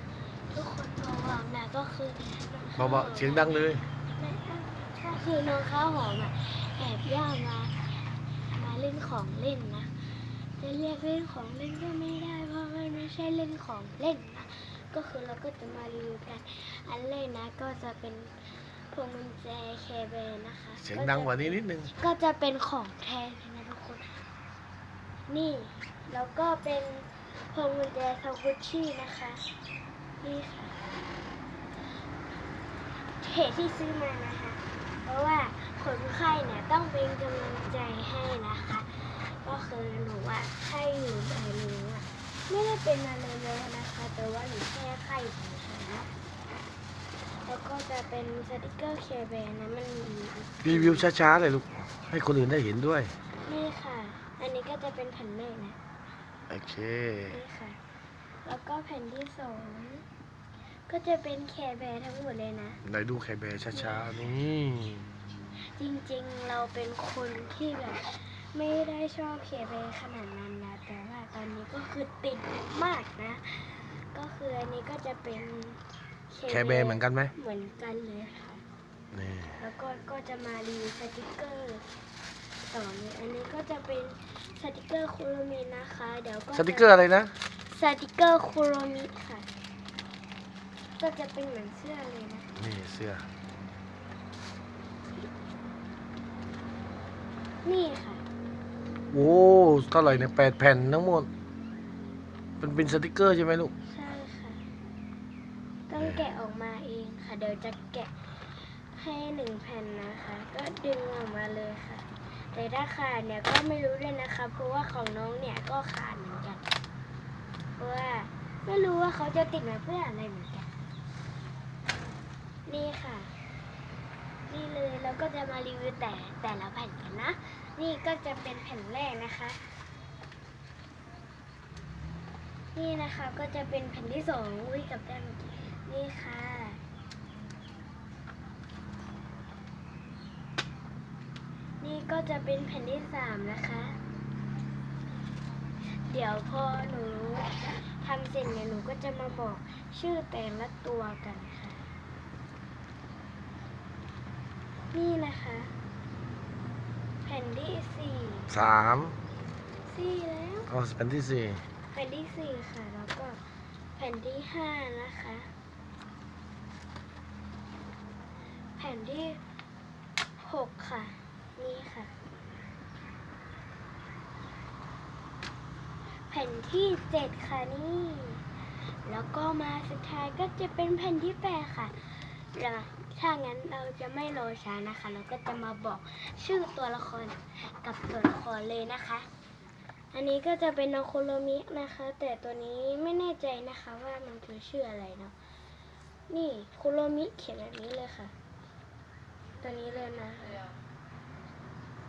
ทุกคนเบาๆนะก็คือเบาๆเสียงดังเลยก็คือน้องข้าวหอมอะแอบย่ามามาเล่นของเล่นนะจะเรียกเล่นของเล่นก็ไม่ได้เพราะมันไม่ใช่เล่นของเล่นนะก็คือเราก็จะมารีวิวกันอันแรกนะก็จะเป็นพวงกุญแจเคเบนะคะ เสียงดังกว่านี้นิดนึงก็จะเป็นของแท้เลยนะทุกคน นี่แล้วก็เป็น พวงกุญแจซากุชินะคะนี่ค่ะเหตุที่ซื้อมานะคะ เพราะว่าคนไข้เนี่ยต้องเป็นกำลังใจให้นะคะ ก็คือหนูอะไข้อยู่แต่หนูอะไม่ได้เป็นอะไรเลยนะคะ แต่ว่าหนูแค่ไข้เฉยๆนะแล้วก็จะเป็นสติกเกอร์เคแบนนะมันมีรีวิวช้าๆเลยลูกให้คนอื่นได้เห็นด้วย นี่ค่ะ อันนี้ก็จะเป็นแผ่นแรกนะ โอเค นี่ค่ะ แล้วก็แผ่นที่สองก็จะเป็นแคร์แบร์ทั้งหมดเลยนะ ไหนดูไข่แบร์ช้าๆ นี่ จริงๆเราเป็นคนที่แบบไม่ได้ชอบแคร์แบร์ขนาดนั้นนะ แต่ว่าตอนนี้ก็คือติดมากนะ ก็คืออันนี้ก็จะเป็นแคร์แบร์เหมือนกันไหม เหมือนกันเลยค่ะ นี่ แล้วก็ก็จะมารีวิวสติกเกอร์ ต่อเลยอันนี้ก็จะเป็นสติกเกอร์คุโรมินะคะ เดี๋ยวก็สติกเกอร์อะไรนะ สติกเกอร์คุโรมิค่ะ ก็จะเป็นเหมือนเสื้อเลยนะ นี่เสื้อ นี่ค่ะ โอ้เท่าไหร่เนี่ยแปดแผ่นทั้งหมดเป็นเป็นสติกเกอร์ใช่ไหมลูก ใช่ค่ะ ต้องแกะออกมาเองค่ะ เดี๋ยวจะแกะให้หนึ่งแผ่นนะคะ ก็ดึงออกมาเลยค่ะ แต่ถ้าขาดเนี่ยก็ไม่รู้เลยนะคะ เพราะว่าของน้องเนี่ยก็ขาดเหมือนกัน เพราะว่าไม่รู้ว่าเขาจะติดมาเพื่ออะไรเหมือนกัน นี่ค่ะ นี่เลยแล้วก็จะมารีวิวแต่แต่ละแผ่นกันนะ นี่ก็จะเป็นแผ่นแรกนะคะ นี่นะคะก็จะเป็นแผ่นที่สองอุ้ยกับแต้มนี่ค่ะ นี่ ก็จะเป็นแผ่นที่สามนะคะ เดี๋ยวพอหนูทำเสร็จเนี่ยหนูก็จะมาบอกชื่อแต่ละตัวกันค่ะ นี่นะคะ แผ่นที่สี่สามสี่แล้วเอาแผ่นที่สี่แผ่นที่สี่ค่ะ แล้วก็แผ่นที่ห้านะคะ แผ่นที่หกค่ะ นี่ค่ะ แผ่นที่เจ็ดค่ะนี่ แล้วก็มาสุดท้ายก็จะเป็นแผ่นที่แปดค่ะแล้วถ้างั้นเราจะไม่รอช้านะคะ เราก็จะมาบอกชื่อตัวละครกับตัวละครเลยนะคะ อันนี้ก็จะเป็นนองโคโรมินะคะ แต่ตัวนี้ไม่แน่ใจนะคะว่ามันคือชื่ออะไรเนาะ นี่โคโรมิเขียนแบบนี้เลยค่ะ ตัวนี้เลยนะคะ